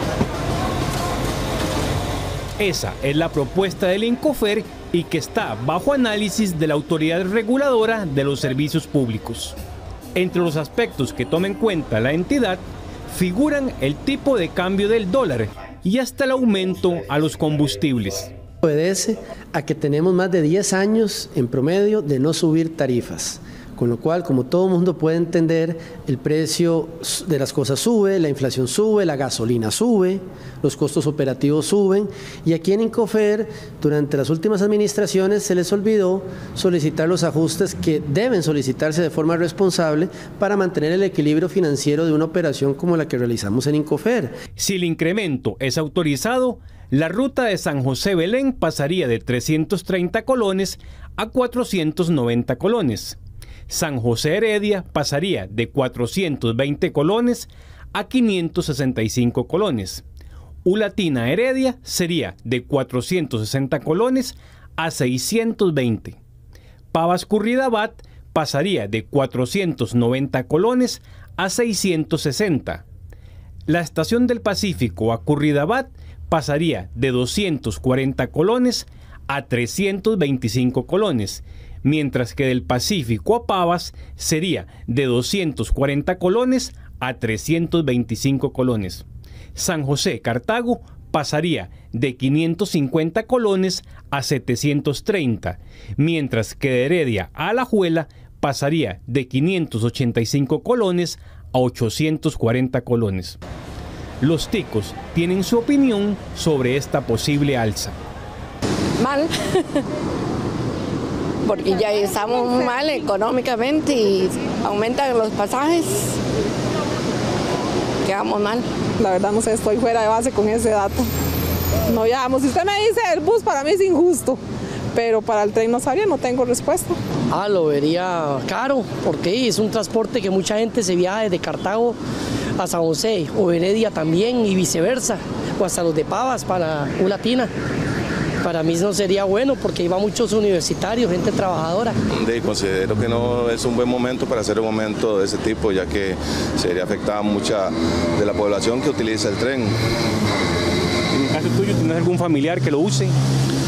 Esa es la propuesta del Incofer y que está bajo análisis de la autoridad reguladora de los servicios públicos. Entre los aspectos que toma en cuenta la entidad figuran el tipo de cambio del dólar y hasta el aumento a los combustibles. Obedece a que tenemos más de 10 años en promedio de no subir tarifas. Con lo cual, como todo mundo puede entender, el precio de las cosas sube, la inflación sube, la gasolina sube, los costos operativos suben. Y aquí en Incofer, durante las últimas administraciones, se les olvidó solicitar los ajustes que deben solicitarse de forma responsable para mantener el equilibrio financiero de una operación como la que realizamos en Incofer. Si el incremento es autorizado, la ruta de San José Belén pasaría de 330 colones a 490 colones. San José Heredia pasaría de 420 colones a 565 colones. Ulatina Heredia sería de 460 colones a 620. Pavas Curridabat pasaría de 490 colones a 660. La estación del Pacífico a Curridabat pasaría de 240 colones a 325 colones mientras que del Pacífico a Pavas sería de 240 colones a 325 colones. San José Cartago pasaría de 550 colones a 730, mientras que de Heredia a Alajuela pasaría de 585 colones a 840 colones. Los ticos tienen su opinión sobre esta posible alza. Mal. porque ya estamos mal económicamente y aumentan los pasajes. Quedamos mal. La verdad no sé, estoy fuera de base con ese dato. No viajamos. Si usted me dice el bus, para mí es injusto, pero para el tren no sabía, no tengo respuesta. Ah, lo vería caro, porque es un transporte que mucha gente se viaja desde Cartago a San José, o Heredia también, y viceversa, o hasta los de Pavas para Ulatina para mí no sería bueno porque iba muchos universitarios, gente trabajadora. Sí, considero que no es un buen momento para hacer un momento de ese tipo, ya que sería afectada mucha de la población que utiliza el tren. En el caso tuyo, ¿tienes algún familiar que lo use?